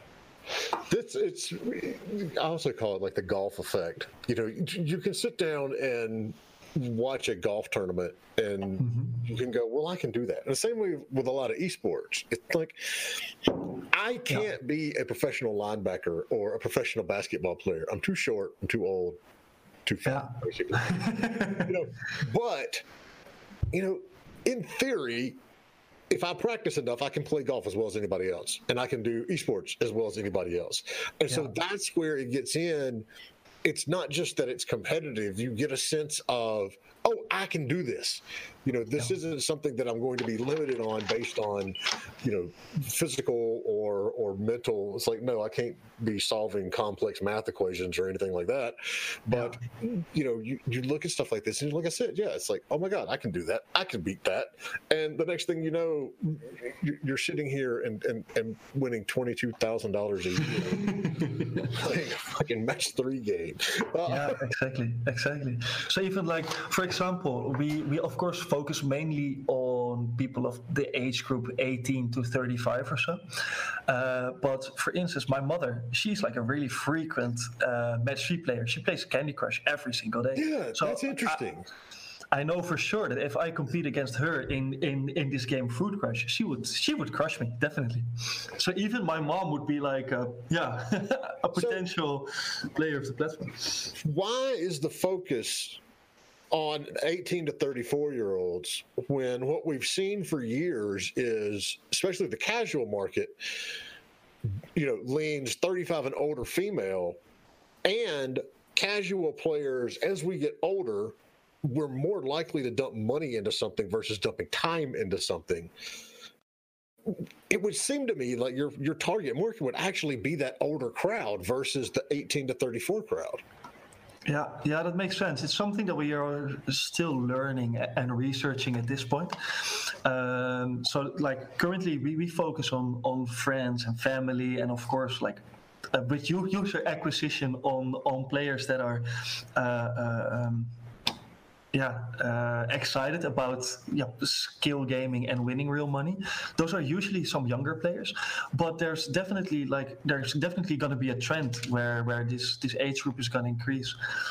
It's, it's I also call it like the golf effect. You know, you can sit down and watch a golf tournament and mm-hmm. you can go, well, I can do that. And the same way with a lot of esports. It's like I can't yeah. be a professional linebacker or a professional basketball player. I'm too short. I'm too old. Too fat. Yeah. Basically. you know, but you know, in theory, if I practice enough, I can play golf as well as anybody else, and I can do esports as well as anybody else. And yeah. so that's where it gets in it's not just that it's competitive. You get a sense of, oh, I can do this. You know, this isn't something that I'm going to be limited on based on, you know, physical or or mental. It's like, no, I can't be solving complex math equations or anything like that. But you know, you, you look at stuff like this, and like I said, yeah, it's like, oh my God, I can do that. I can beat that. And the next thing you know, you're sitting here and and, and winning twenty two thousand dollars a year playing a fucking match three game. yeah, exactly, exactly. So even like, for example, we we of course focus mainly on people of the age group 18 to 35 or so. Uh, but for instance, my mother, she's like a really frequent uh, match three player. She plays Candy Crush every single day. Yeah, so that's interesting. I, I know for sure that if I compete against her in, in, in this game Fruit Crush, she would she would crush me definitely. So even my mom would be like, uh, yeah, a potential so, player of the platform. Why is the focus on 18 to 34 year olds when what we've seen for years is especially the casual market you know leans 35 and older female and casual players as we get older we're more likely to dump money into something versus dumping time into something. It would seem to me like your your target market would actually be that older crowd versus the 18 to 34 crowd Yeah, yeah, that makes sense. It's something that we are still learning and researching at this point. Um, so, like currently, we, we focus on on friends and family, and of course, like uh, with user acquisition on on players that are. Uh, uh, um, yeah, uh, excited about yeah, skill gaming and winning real money. Those are usually some younger players, but there's definitely like there's definitely going to be a trend where where this this age group is going to increase.